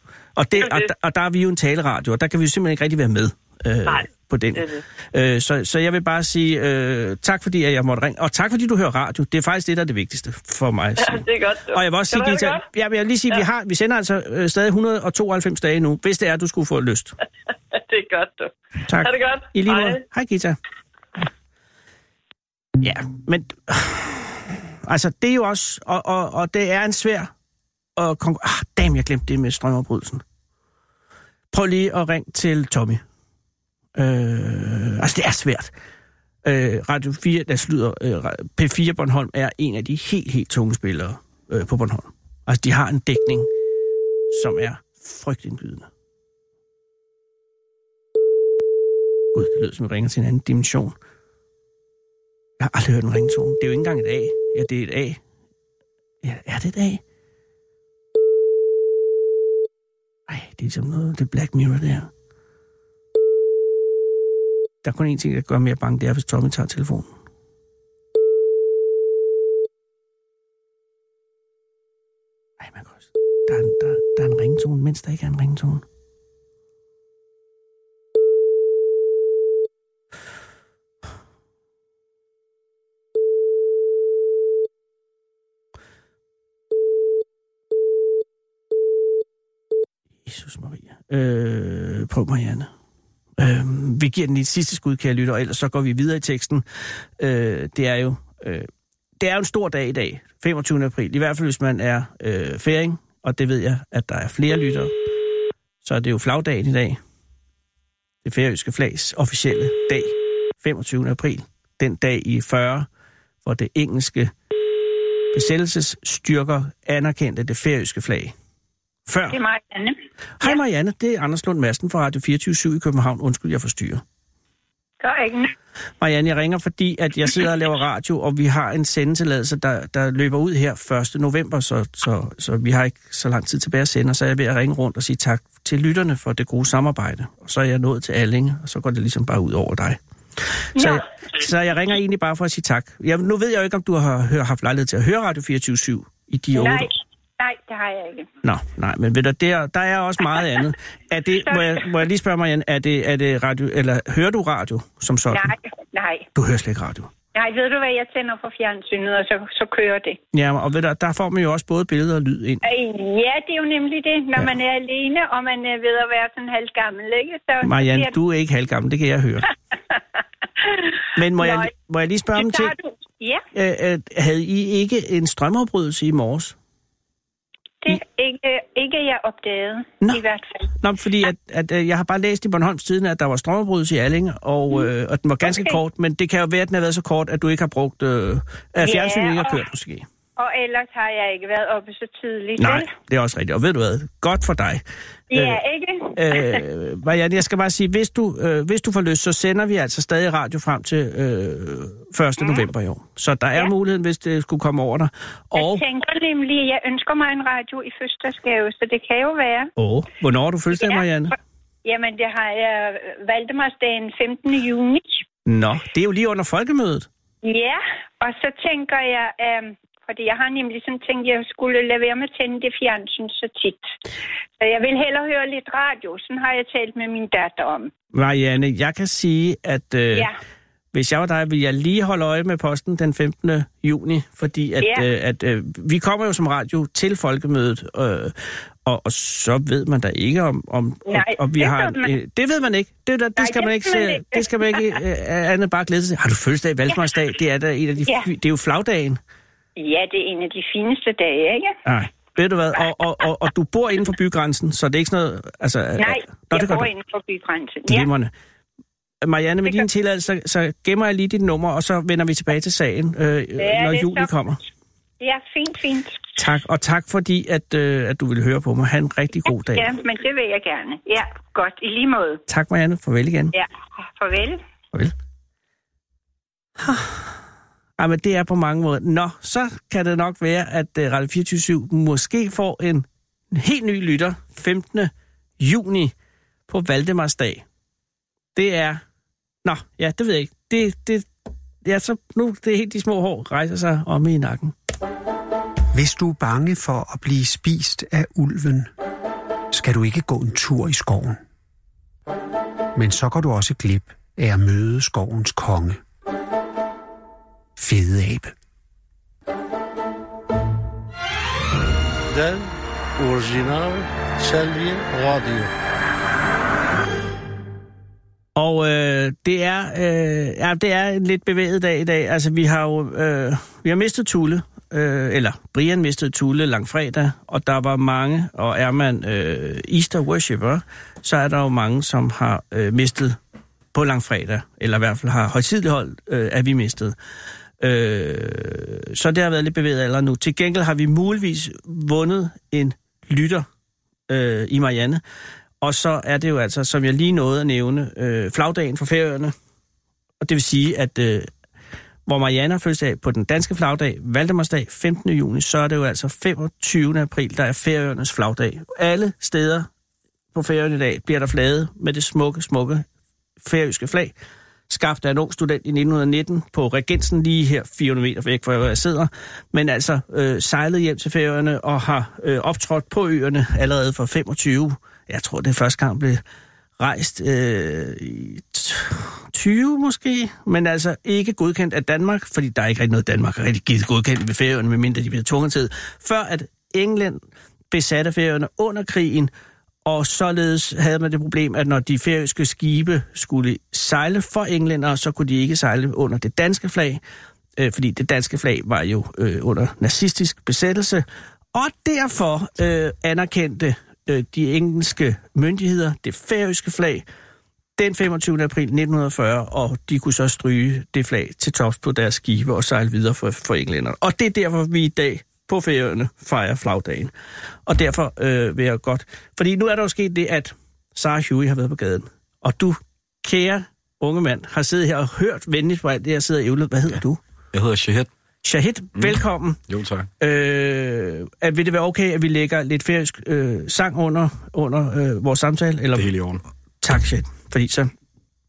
Og, det, Det er og, det. der- og der er vi jo en taleradio, og der kan vi jo simpelthen ikke rigtig være med øh, Nej, på den. det er Øh, så, så jeg vil bare sige øh, tak, fordi at jeg måtte ringe. Og tak, fordi du hører radio. Det er faktisk det, der er det vigtigste for mig. at Ja, sige. det er godt. Og jeg vil også sige, Kan du have det Gita, godt? ja, men jeg vil lige sige, ja. vi, har, vi sender altså øh, stadig 192 dage nu, hvis det er, du skulle få lyst. Ja, det er godt, du. Tak. Ha' det godt. I lige måde. Hej. Hej, Gita. Ja, men... Altså, det er jo også... Og, og, og det er en svær... Og konkur- ah, damn, jeg glemte det med strømopbrydelsen. Prøv lige at ringe til Tommy. Øh, altså, det er svært. Øh, Radio 4, der slutter... Øh, P4 Bornholm er en af de helt, helt tunge spillere øh, på Bornholm. Altså, de har en dækning, som er frygtindgydende. Gud, det lyder som, at ringer til en anden dimension. Jeg har aldrig hørt en ringtone. Det er jo ikke engang et A. Ja, det er et A. Ja, er det et A? ligesom Ej, det er som noget, det er Black Mirror, det her. Der er kun én ting, der gør mere bange, det er, hvis Tommy tager telefonen. Ej, man kan også... Der er, en, der, der er en ringetone, mens der ikke er en ringetone. Jesus Maria. Øh, prøv Marianne. Øh, vi giver den lige et sidste skud, kære lytter, og ellers så går vi videre i teksten. Øh, det er jo... Øh, det er jo en stor dag i dag, 25. april. I hvert fald, hvis man er øh, færing, og det ved jeg, at der er flere lyttere. Så er det jo flagdagen i dag. Det færøske flags officielle dag, 25. april. Den dag i 40, hvor det engelske besættelsesstyrker anerkendte det færøske flag. Før. Det er mig, Anne. Hej Marianne, det er Anders Lund Madsen fra Radio 24 i København. Undskyld, jeg forstyrrer. Der er ikke noget. Marianne, jeg ringer, fordi at jeg sidder og laver radio, og vi har en sendetilladelse, der, der løber ud her 1. november, så, så, så vi har ikke så lang tid tilbage at sende, og så er jeg ved at ringe rundt og sige tak til lytterne for det gode samarbejde. Og så er jeg nået til Allinge, og så går det ligesom bare ud over dig. Så, Ja. jeg, så jeg ringer egentlig bare for at sige tak. Jeg, nu ved jeg jo ikke, om du har hør, haft lejlighed til at høre Radio 24 i de otte Nej, nej, det har jeg ikke. Nå, nej, men ved du, der, der er også meget andet. Er det, må, jeg, må jeg lige spørge mig, er det, er det radio, eller hører du radio som sådan? Nej, nej. Du hører slet ikke radio. Nej, ved du hvad, jeg tænder for fjernsynet, og så, så kører det. Ja, og ved du, der får man jo også både billeder og lyd ind. Øh, Ja, det er jo nemlig det, Ja. når ja. man er alene, og man er ved at være sådan halvt gammel, ikke? Så, Marianne, så du er ikke halvgammel, det kan jeg høre. Men må, jeg, Nå, må jeg lige spørge om så til, tager du... Ja, øh, øh, havde I ikke en strømafbrydelse i morges? det er ikke, ikke jeg opdagede, Nå. i hvert fald. Nå, fordi at, at, øh, jeg har bare læst i Bornholms tiden, at der var strømafbrydelse i Allinge, og, øh, og den var ganske Mm. Okay. kort, men det kan jo være, at den har været så kort, at du ikke har brugt, øh, at fjernsynet ikke har og- kørt måske. Og ellers har jeg ikke været oppe så tidligt. Nej, vel? det er også rigtigt. Og ved du hvad? Godt for dig. Ja, ikke? Øh, øh, Marianne, jeg skal bare sige, hvis du, øh, hvis du får lyst, så sender vi altså stadig radio frem til øh, 1. Mm. november i år. Så der er ja. muligheden, hvis det skulle komme over dig. Og, Jeg tænker nemlig, at jeg ønsker mig en radio i fødselsdagsgave, så det kan jo være. og hvornår har du fødselsdag, Ja. Marianne? Jamen, det har jeg øh, Valdemarsdagen 15. juni. Nå, det er jo lige under folkemødet. Ja, og så tænker jeg, øhm, fordi jeg har nemlig sådan tænkt, at jeg skulle lade være med at tænde det fjernsyn så tit. Så jeg vil hellere høre lidt radio. Sådan har jeg talt med min datter om. Marianne, jeg kan sige, at øh, ja. Ja. hvis jeg var dig, ville jeg lige holde øje med posten den 15. juni, fordi at, ja. Ja. øh, at øh, vi kommer jo som radio til folkemødet, øh, og, og så ved man da ikke om, om, Nej, om, om vi det har... ved man øh, det ved man ikke. Det, der, det, Nej, skal man det ikke, ved man se- ikke. det skal man ikke øh, andet bare glæde sig til. Har du fødselsdag, valgmarsdag? Det er da en af de Ja. fy- det er jo flagdagen. Ja, det er en af de fineste dage, ikke? Nej. Ved du hvad? Og, og, og, og du bor inden for bygrænsen, så det er ikke sådan noget... Altså, Nej, Nå, jeg det gør bor du. inden for bygrænsen. Ja, glimrende. Marianne, med Det gør- din tilladelse, så, så gemmer jeg lige dit nummer, og så vender vi tilbage til sagen, øh, når det er juli så- kommer. ja fint, fint. Tak, og tak fordi, at, øh, at du ville høre på mig. Ha' en rigtig god dag. Ja, men det vil jeg gerne. Ja, godt. I lige måde. Tak, Marianne. Farvel igen. Ja, farvel. Farvel. Ej, men det er på mange måder. Nå, så kan det nok være, at uh, Radio 24 måske får en helt ny lytter 15. juni på Valdemarsdag. Det er... Nå, ja, det ved jeg ikke. Det, det, ja, så nu det er helt de små hår rejser sig om i nakken. Hvis du er bange for at blive spist af ulven, skal du ikke gå en tur i skoven. Men så går du også glip af at møde skovens konge. Fede abe. Den originale Salvia Radio. Og øh, det er øh, ja, det er en lidt bevæget dag i dag. Altså vi har jo øh, vi har mistet Tulle, øh, eller Brian mistede Tulle langfredag, og der var mange, og er man øh, Easter worshipper, så er der jo mange som har øh, mistet på langfredag, eller i hvert fald har højtidligholdt, øh, at vi mistede. Øh, så det har været lidt bevæget allerede nu. Til gengæld har vi muligvis vundet en lytter øh, i Marianne. Og så er det jo altså, som jeg lige nåede at nævne, øh, flagdagen for færøerne. Og det vil sige, at øh, hvor Marianne har fødselsdag på den danske flagdag, Valdemarsdag 15. juni, så er det jo altså 25. april, der er færøernes flagdag. Alle steder på færøerne i dag bliver der flaget med det smukke, smukke færøske flag, skabt af en ung student i 1919 på Regensen, lige her 400 meter væk fra, hvor jeg sidder, men altså øh, sejlet hjem til færøerne og har øh, optrådt på øerne allerede fra 25. Jeg tror, det er første gang blev rejst øh, i t- 20 måske, men altså ikke godkendt af Danmark, fordi der er ikke rigtig noget Danmark har rigtig givet godkendt ved færøerne, medmindre de bliver tvunget til, før at England besatte færøerne under krigen, og således havde man det problem, at når de færøske skibe skulle sejle for englændere, så kunne de ikke sejle under det danske flag, øh, fordi det danske flag var jo øh, under nazistisk besættelse. Og derfor øh, anerkendte øh, de engelske myndigheder det færøske flag den 25. april 1940, og de kunne så stryge det flag til tops på deres skibe og sejle videre for, for englænderne. Og det er derfor, vi i dag på færøerne fejrer flagdagen. Og derfor øh, vil jeg godt... Fordi nu er der jo sket det, at Sarah Huey har været på gaden. Og du, kære unge mand, har siddet her og hørt venligt på alt det, jeg sidder og ævlet. Hvad hedder du? Jeg hedder Mm. Shahed. Shahid, velkommen. Jo, tak. Øh, er, vil det være okay, at vi lægger lidt færøsk øh, sang under, under øh, vores samtale? Eller? Det er helt i orden. Tak, Shahid. Fordi så,